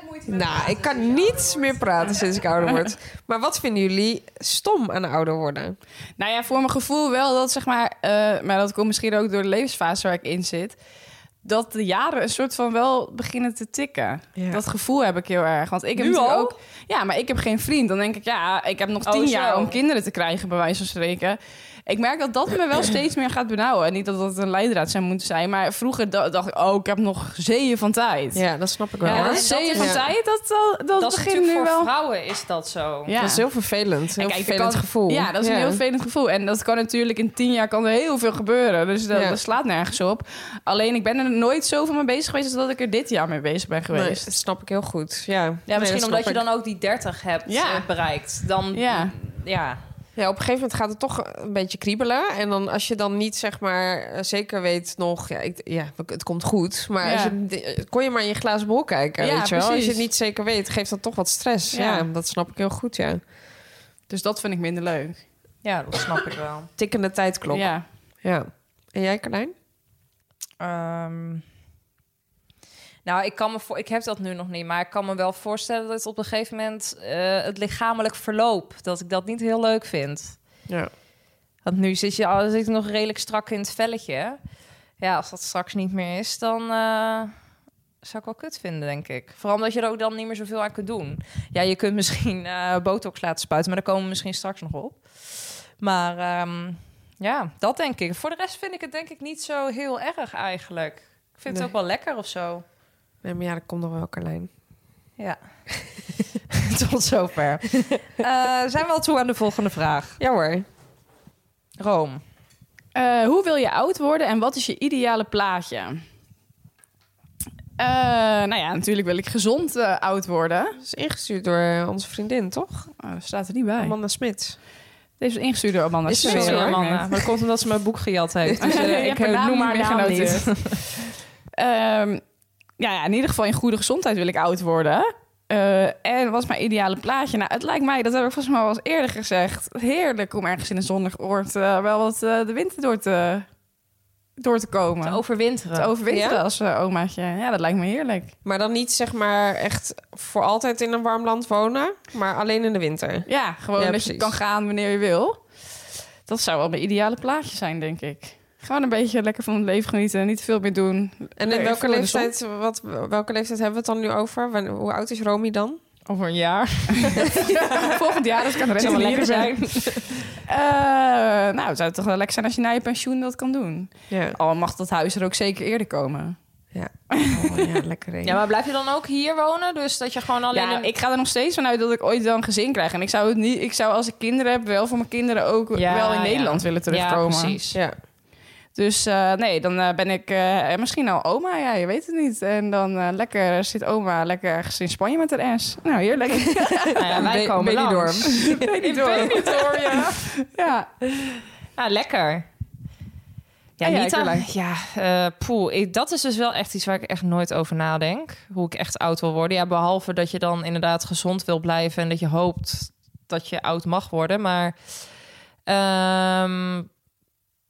Nou, ik dus kan niet meer praten sinds ik ouder word. Maar wat vinden jullie stom aan ouder worden? Nou ja, voor mijn gevoel wel dat zeg maar, eh, maar dat komt misschien ook door de levensfase waar ik in zit. Dat de jaren een soort van wel beginnen te tikken. Ja. Dat gevoel heb ik heel erg. Want ik heb Nu natuurlijk al? ook. Ja, maar ik heb geen vriend. Dan denk ik, ja, ik heb nog Oh, tien jaar zo. om kinderen te krijgen, bij wijze van spreken. Ik merk dat dat me wel steeds meer gaat benauwen. Niet dat dat een leidraad zou moeten zijn. Maar vroeger da- dacht ik, oh, ik heb nog zeeën van tijd. Ja, Ja, dat snap ik wel. Ja, dat is- zeeën dat van is- tijd, dat, dat, dat, Dat is begint natuurlijk nu voor wel. vrouwen is dat zo. Ja. Dat is heel vervelend. Heel En kijk, er vervelend kan- gevoel. Ja, dat is een heel vervelend gevoel. En dat kan natuurlijk in tien jaar kan er heel veel gebeuren. Dus dat, Ja. dat slaat nergens op. Alleen ik ben er nooit zoveel mee bezig geweest... als dat ik er dit jaar mee bezig ben Nee, geweest. dat snap ik heel goed. Ja, Ja, misschien Nee, dat omdat je snap dan ik. ook die 30 hebt Ja. eh, bereikt. Dan, Ja. ja. Ja, op een gegeven moment gaat het toch een beetje kriebelen. En dan als je dan niet zeg maar eh, zeker weet nog... Ja, ik, ja het komt goed. Maar Ja. als je, eh, kon je maar in je glazen bol kijken, Ja, weet je wel? Als je het precies. niet zeker weet, geeft dat toch wat stress. Ja. Ja. dat snap ik heel goed, ja. Dus dat vind ik minder leuk. ja, dat snap ik wel. Tikkende tijdklok. Ja. Ja. En jij, Carlijn? Ehm, nou, ik, kan me voor, ik heb dat nu nog niet, maar ik kan me wel voorstellen dat op een gegeven moment eh, het lichamelijk verloop, dat ik dat niet heel leuk vind. Ja. Want nu zit je al, zit ik nog redelijk strak in het velletje. Ja, als dat straks niet meer is, dan eh, zou ik wel kut vinden, denk ik. Vooral omdat je er ook dan niet meer zoveel aan kunt doen. Ja, je kunt misschien eh, botox laten spuiten, maar daar komen we misschien straks nog op. Maar ehm, ja, dat denk ik. Voor de rest vind ik het denk ik niet zo heel erg eigenlijk. Ik vind het Nee. ook wel lekker of zo. Nee, maar ja, dat komt nog wel, Carlijn. Ja. Tot zover. Eh, zijn we al toe aan de volgende vraag? Ja hoor. Rome. Eh, hoe wil je oud worden en wat is je ideale plaatje? Eh, nou ja, natuurlijk wil ik gezond eh, oud worden. Dat is ingestuurd door eh, onze vriendin, toch? Oh, dat staat er niet bij. Amanda Smits. Deze is ingestuurd door Amanda. Is ze Smit. weer, Sorry, hoor. Amanda. Maar dat komt omdat ze mijn boek gejat heeft. Dus, eh, Je ik hebt haar eh, naam noem haar niet meer naam niet. genoteerd. Ehm, ja, ja, in ieder geval in goede gezondheid wil ik oud worden. Eh, en wat is mijn ideale plaatje? Nou, het lijkt mij, dat heb ik volgens mij al eens eerder gezegd... heerlijk om ergens in een zonnig oord eh, wel wat eh, de winter door te, door te komen. Te Te, overwinteren. overwinteren als eh, omaatje. Ja, dat lijkt me heerlijk. Maar dan niet zeg maar echt voor altijd in een warm land wonen, maar alleen in de winter. Ja, gewoon Ja, dat je precies. kan gaan wanneer je wil. Dat zou wel mijn ideale plaatje zijn, denk ik. Gewoon een beetje lekker van het leven genieten. Niet te veel meer doen. En in Lekker welke voor de zon. leeftijd, wat, welke leeftijd hebben we het dan nu over? Wanneer- hoe oud is Romy dan? Over een jaar. Volgend jaar, dus kan Het het zou wel lekker zijn. nou, het zou toch wel lekker zijn als je na je pensioen dat kan doen. Ja, Al mag dat huis er ook zeker eerder komen. ja. Oh, ja lekker heen. Ja, maar blijf je dan ook hier wonen? Dus dat je gewoon alleen... ja, in- ik ga er nog steeds vanuit dat ik ooit wel een gezin krijg. En ik zou, het niet, ik zou als ik kinderen heb wel voor mijn kinderen ook Ja, wel in ja. Nederland willen terugkomen. Ja, precies. ja. Dus eh, nee, dan eh, ben ik eh, misschien al oma. Ja, je weet het niet. En dan eh, lekker zit oma lekker ergens in Spanje met haar S. Nou, heerlijk. Nou ja, wij Ba- komen Benidorm. langs. Niet door. Benidorm, ja. Ja. Ja, Ah, lekker. Ja, En jij, niet aan, Carlijn? ja eh, poeh, ik, dat is dus wel echt iets waar ik echt nooit over nadenk. Hoe ik echt oud wil worden. Ja, behalve dat je dan inderdaad gezond wil blijven en dat je hoopt dat je oud mag worden. Maar ehm,